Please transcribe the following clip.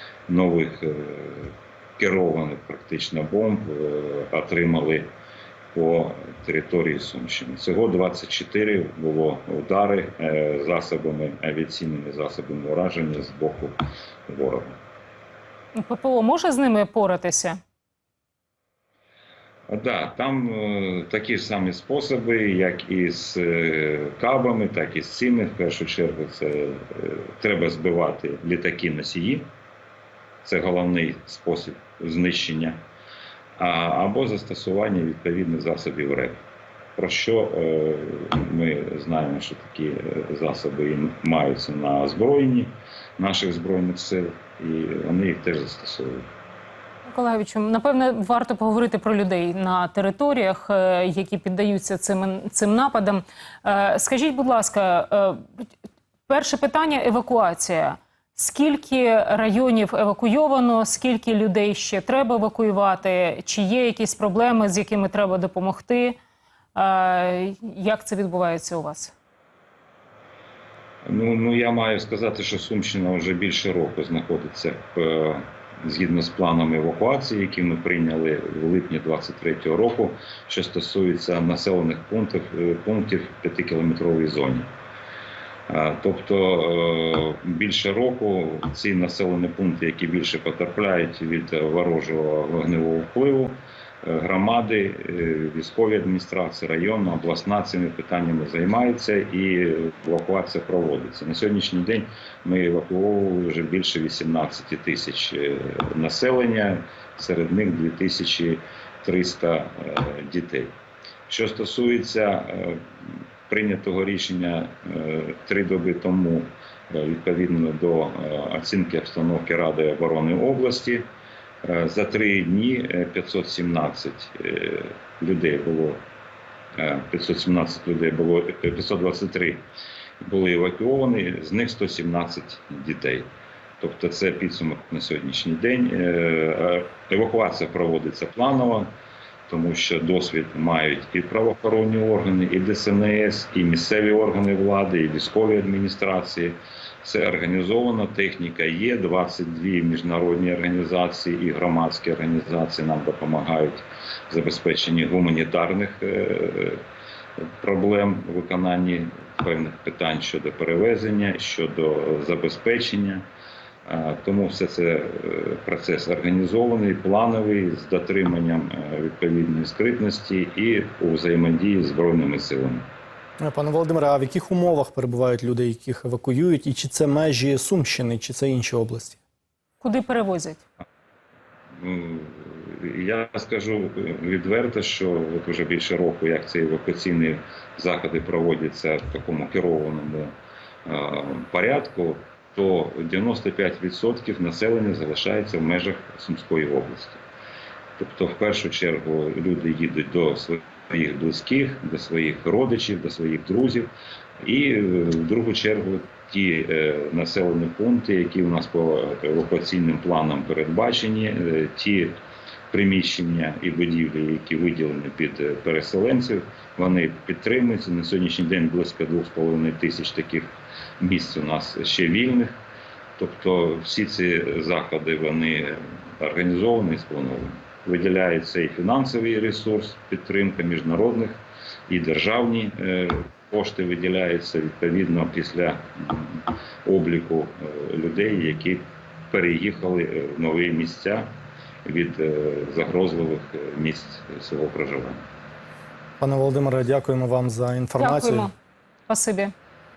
нових е, керованих практично бомб е, отримали по території Сумщини. Всього 24 було удари е, засобами авіаційними засобами ураження з боку ворога. ППО може з ними поратися? А, Да, там такі ж самі способи, як і з кабами, так і з цими. В першу чергу це треба збивати літаки носії. Це головний спосіб знищення, або застосування відповідних засобів РЕП. Про що е, ми знаємо, що такі е, засоби маються на озброєнні наших збройних сил, і вони їх теж застосовують. Миколаївичу, напевне, варто поговорити про людей на територіях, е, які піддаються цим, цим нападам. Скажіть, будь ласка, перше питання евакуація. Скільки районів евакуйовано, скільки людей ще треба евакуювати? Чи є якісь проблеми, з якими треба допомогти? Е, Як це відбувається у вас? Ну, ну я маю сказати, що Сумщина вже більше року знаходиться в, е, згідно з планом евакуації, які ми прийняли в липні 23-го року, що стосується населених пунктів, е, пунктів в 5-кілометровій зоні. Тобто е, більше року ці населені пункти, які більше потрапляють від ворожого вогневого впливу, е, громади, е, військові адміністрації, районна, обласна цими питаннями займаються і евакуація проводиться. На сьогоднішній день ми евакуовували вже більше 18 тисяч населення, серед них 2300 е, дітей. Що стосується прийнятого рішення е, три доби тому е, відповідно до е, оцінки обстановки Ради оборони області. За три дні е, 517 е, людей було е, 517 людей було е, 523 були евакуовані, з них 117 дітей. Тобто це підсумок на сьогоднішній день. Евакуація проводиться планово, тому що досвід мають і правоохоронні органи, і ДСНС, і місцеві органи влади, і військові адміністрації. Це організовано, техніка є. 22 міжнародні організації і громадські організації нам допомагають в забезпеченні гуманітарних е, проблем виконанні певних питань щодо перевезення, щодо забезпечення. Тому все це е, процес організований, плановий, з дотриманням е, відповідної скритності і у взаємодії з збройними силами. Е, Пане Володимире, а в яких умовах перебувають люди, яких евакуюють, і чи це межі Сумщини, чи це інші області? Куди перевозять? Я скажу відверто, що от вже більше року, як ці евакуаційні заходи проводяться в такому керованому порядку, то 95% населення залишається в межах Сумської області. Тобто, в першу чергу, люди їдуть до своїх близьких, до своїх родичів, до своїх друзів, і е, в другу чергу ті е, населені пункти, які у нас по евакуаційним планам передбачені, е, ті приміщення і будівлі, які виділені під переселенців, вони підтримуються. На сьогоднішній день близько 2,5 тисяч таких місць у нас ще вільних. Тобто всі ці заходи вони організовані і сплановані. Виділяється і фінансовий ресурс, підтримка міжнародних, і державні е, кошти виділяються відповідно після обліку е, людей, які переїхали е, в нові місця від загрозливих місць свого проживання. Пане Володимире, дякуємо вам за інформацію. Дякуємо. Спасибі.